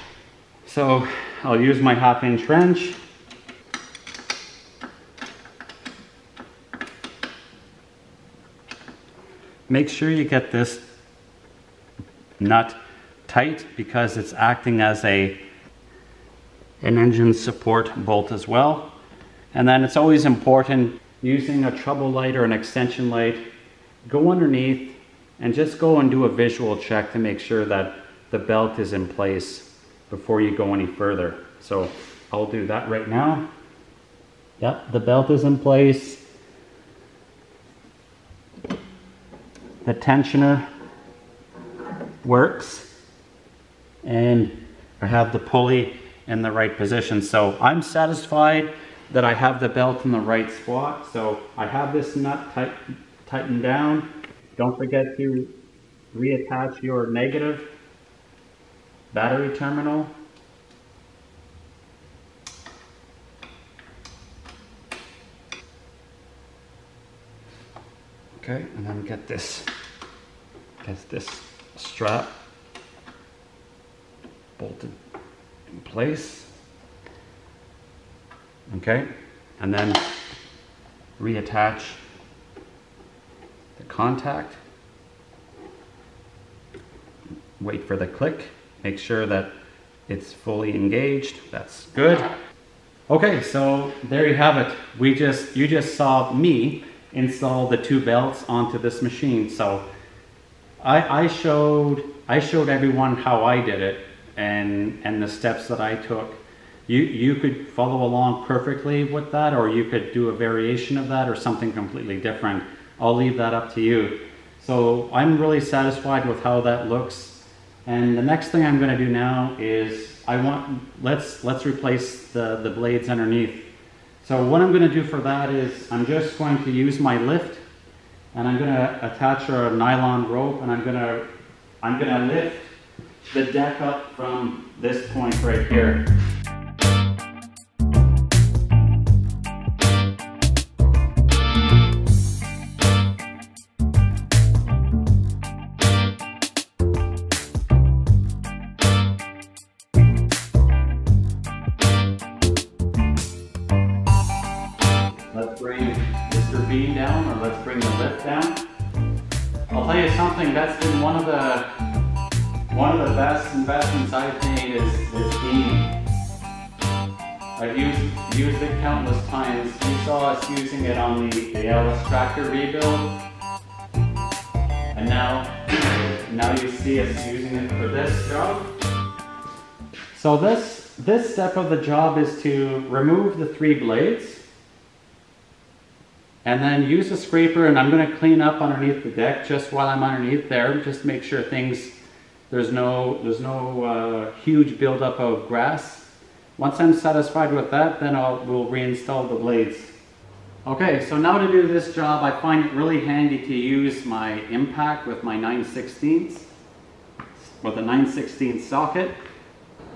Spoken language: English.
So I'll use my half inch wrench Make sure you get this nut tight because it's acting as a an engine support bolt as well. And then it's always important using a trouble light or an extension light, go underneath and just go and do a visual check to make sure that the belt is in place before you go any further. So I'll do that right now. Yep, the belt is in place. the tensioner works and I have the pulley in the right position. So I'm satisfied that I have the belt in the right spot. So I have this nut tight, tightened down. Don't forget to reattach your negative battery terminal. Okay, and then get this, get this strap bolted in place. Okay, and then reattach the contact. Wait for the click. Make sure that it's fully engaged. That's good. Okay, so there you have it. We just, you just saw me install the two belts onto this machine. So I, I showed I showed everyone how I did it and and the steps that I took. You you could follow along perfectly with that, or you could do a variation of that, or something completely different. I'll leave that up to you. So I'm really satisfied with how that looks. And the next thing I'm going to do now is I want let's let's replace the the blades underneath. So what I'm going to do for that is I'm just going to use my lift and I'm going to attach a nylon rope and I'm going to I'm going to lift the deck up from this point right here. I've made is beanie. I've used, used it countless times. You saw us using it on the, the LS tractor rebuild. And now, now you see us using it for this job. So this, this step of the job is to remove the three blades and then use a scraper and I'm going to clean up underneath the deck just while I'm underneath there just make sure things there's no there's no uh, huge buildup of grass once I'm satisfied with that, then I'll, we'll reinstall the blades. Okay, so now to do this job, I find it really handy to use my impact with my 9 16 with a 9 16 socket.